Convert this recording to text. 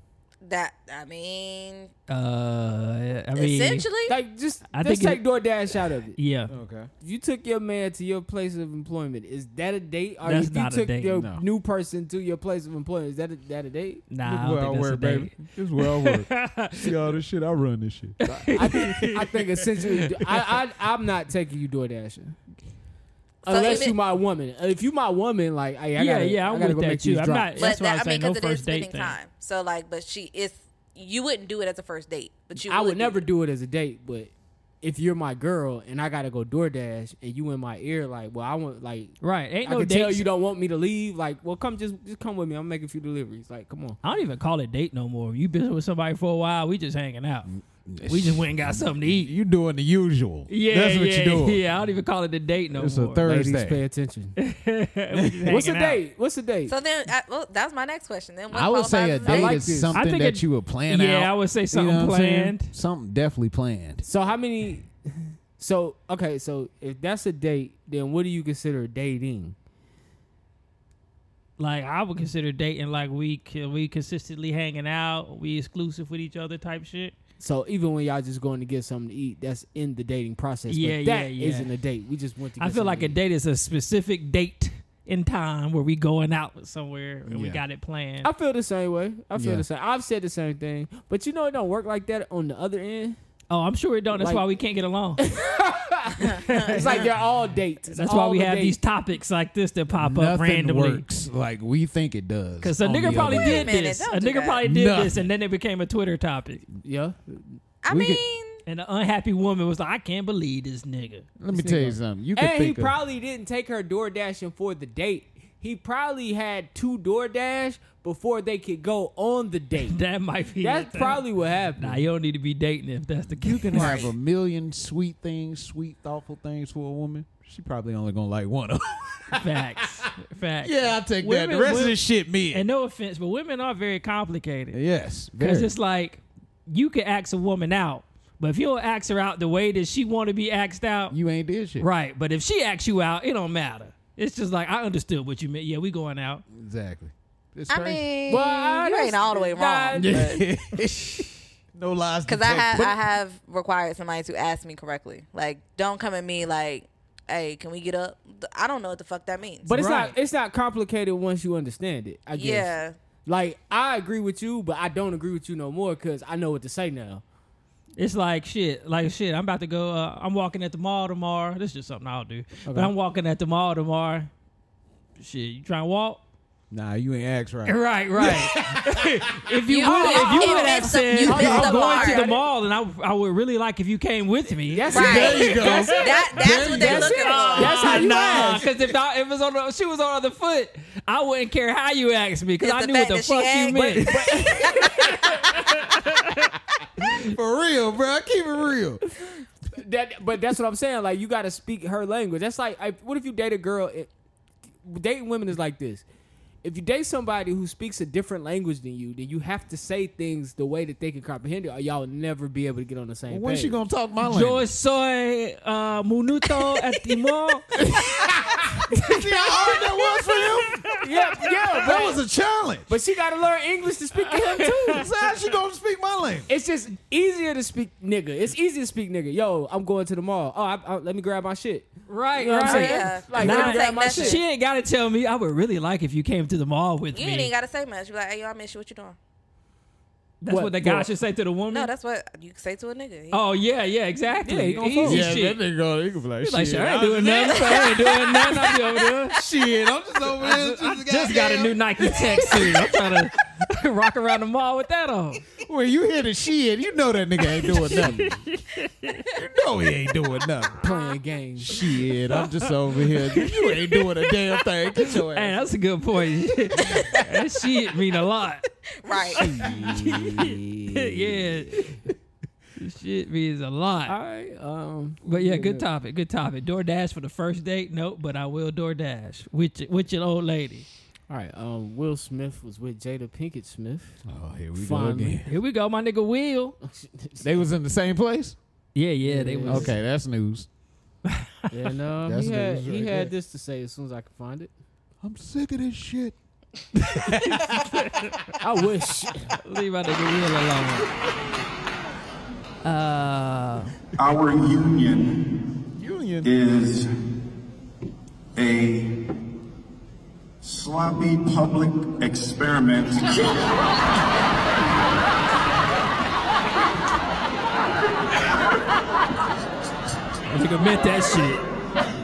that I mean, Uh, I mean, essentially, Like, just I just take think DoorDash out of it. yeah. Okay. You took your man to your place of employment. Is that a date? Or That's if not a you took date, your no. new person to your place of employment, is that a, that a date? Nah, I where I don't think that's a work, date. baby. This is where I work. See all this shit. I run this shit. I think, I think essentially, I, I I'm not taking you door dashing. So Unless even- you my woman. If you my woman, like hey, I Yeah, gotta, yeah, I'm I gotta with go that make too. these I'm drops. not- but That's why I that, I say mean, no because it is first date spending thing. time. So like, but she is. You wouldn't do it as a first date, but you. I would do never it. do it as a date, but if you're my girl and I gotta go DoorDash and you in my ear, like, well, I want like Right. Ain't I no can date. tell you don't want me to leave. Like, well, come just just come with me. I'm making a few deliveries. Like, come on. I don't even call it date no more. You been with somebody for a while. We just hanging out. Mm, We just went and got something to eat. You doing the usual. Yeah, That's what yeah, you doing. Yeah, I don't even call it a date no It's a more. third- Ladies, Thursday. pay attention. We just What's a hanging out. date? What's a date? So then, I, well, that's my next question. Then what I would say a qualifies as date like is this. I something think that a- you would plan out. yeah, I would say something what I'm saying? planned. Something definitely planned. So how many? So okay, so if that's a date, then what do you consider dating? Like I would consider dating like we c- we consistently hanging out, we exclusive with each other type shit. So even when y'all just going to get something to eat, that's in the dating process. Yeah, but that yeah, yeah. not a date. We just went to. Get I feel something like to a eat. date is a specific date in time where we going out somewhere and we Yeah. got it planned. I feel the same way. I feel Yeah. the same. I've said the same thing, but you know it don't work like that on the other end. oh, I'm sure it don't. That's Like- why we can't get along. It's like they're all dates. It's That's why all we a have date. these topics like this that pop up Nothing randomly. works like we think it does. Because a on nigga the probably other- did Wait a minute, this. A don't do nigga that. probably did this, Nothing. and then it became a Twitter topic. Yeah, I we could- mean, And the unhappy woman was like, "I can't believe this nigga." Let me tell you something. You could and he think of- probably didn't take her door dashing for the date. He probably had two DoorDash before they could go on the date. That might be. That's it. probably what happened. Nah, you don't need to be dating if that's the case. You can have a million sweet things, sweet, thoughtful things for a woman. She probably only gonna like one of them. Facts. Facts. yeah, I take that. Women- The rest of women- this shit, me. And no offense, but women are very complicated. yes, Because very. it's like you can ask a woman out, but if you don't ask her out the way that she want to be asked out, you ain't did shit. right? But if she asks you out, it don't matter. It's just like I understood what you meant. Yeah, we going out. Exactly. It's I crazy. mean, Well, I you ain't all the way understand. wrong. no lies. Because I have detected. I have required somebody to ask me correctly. Like, don't come at me like, "Hey, can we get up?" I don't know what the fuck that means. But it's Right. not it's not complicated once you understand it. I guess. yeah, Like I agree with you, but I don't agree with you no more because I know what to say now. It's like shit, like shit. I'm about to go. Uh, I'm walking at the mall tomorrow. This is just something I'll do. But I'm walking at the mall tomorrow. Shit, you trying to walk? Nah, you ain't asked right. Right, right. if you, You would, if missed- you you would missed have the- said, you missed I'm the going to mark." the mall, and I, I would really like if you came with me. That's right. it. That's, that, that's what they're That's looking it. for. That's how you nah, ask. because if I, if it was on the, she was on the other foot, I wouldn't care how you asked me because It's I the knew what fact the that she fuck you asked. meant. For real, bro. Keep it real. That, but that's what I'm saying. Like you got to speak her language. That's like, I, what if you date a girl? It, dating women is like this. If you date somebody who speaks a different language than you, then you have to say things the way that they can comprehend it, or y'all never be able to get on the same When page. she gonna talk my Yo language? soy uh, munuto estimo. See how hard that was for him? yeah, yeah, That but, was a challenge. but she got to learn English to speak to him too. So how she gonna speak my language? It's just easier to speak nigga. It's easier to speak nigga. Yo, I'm going to the mall. Oh, I, I, let me grab my shit. right, You know what I'm right. saying? yeah. Like, Nah, let me grab my that's- shit. She ain't gotta tell me. I would really like if you came to the mall with You me. ain't even gotta say much. You be like, "Hey, yo, I miss you. What you doing?" That's what, What? the guy What? should say to the woman. No, that's what you say to a nigga. He- oh yeah, yeah, exactly. Yeah, he gonna Easy fold. Yeah, shit. that nigga gonna, he gonna be like, Like, shit, shit, I ain't I- doing nothing. I ain't doing nothing. I be over there. shit, I'm just over there. Just, Just got a new Nike Tech suit. I'm trying to rock around the mall with that on. When you hear the shit, you know that nigga ain't doing nothing. you know he ain't doing nothing. playing games. Shit, I'm just over here. You ain't doing a damn thing. Get your Hey, ass. that's a good point. that shit mean a lot. right. yeah. Shit means a All lot. right. Um, But yeah, good topic. Good topic. DoorDash for the first date? Nope, but I will DoorDash with your, with your old lady. All right. Um, Will Smith was with Jada Pinkett Smith. Oh, here we go Finally. again. Here we go, my nigga Will. They was in the same place. Yeah, yeah, they was. Okay, that's news. and um, That's he had, news he right there. had this to say as soon as I could find it. I'm sick of this shit. I wish. Leave my nigga Will alone. Uh, Our union Union. is a sloppy public experiment. my nigga meant that shit.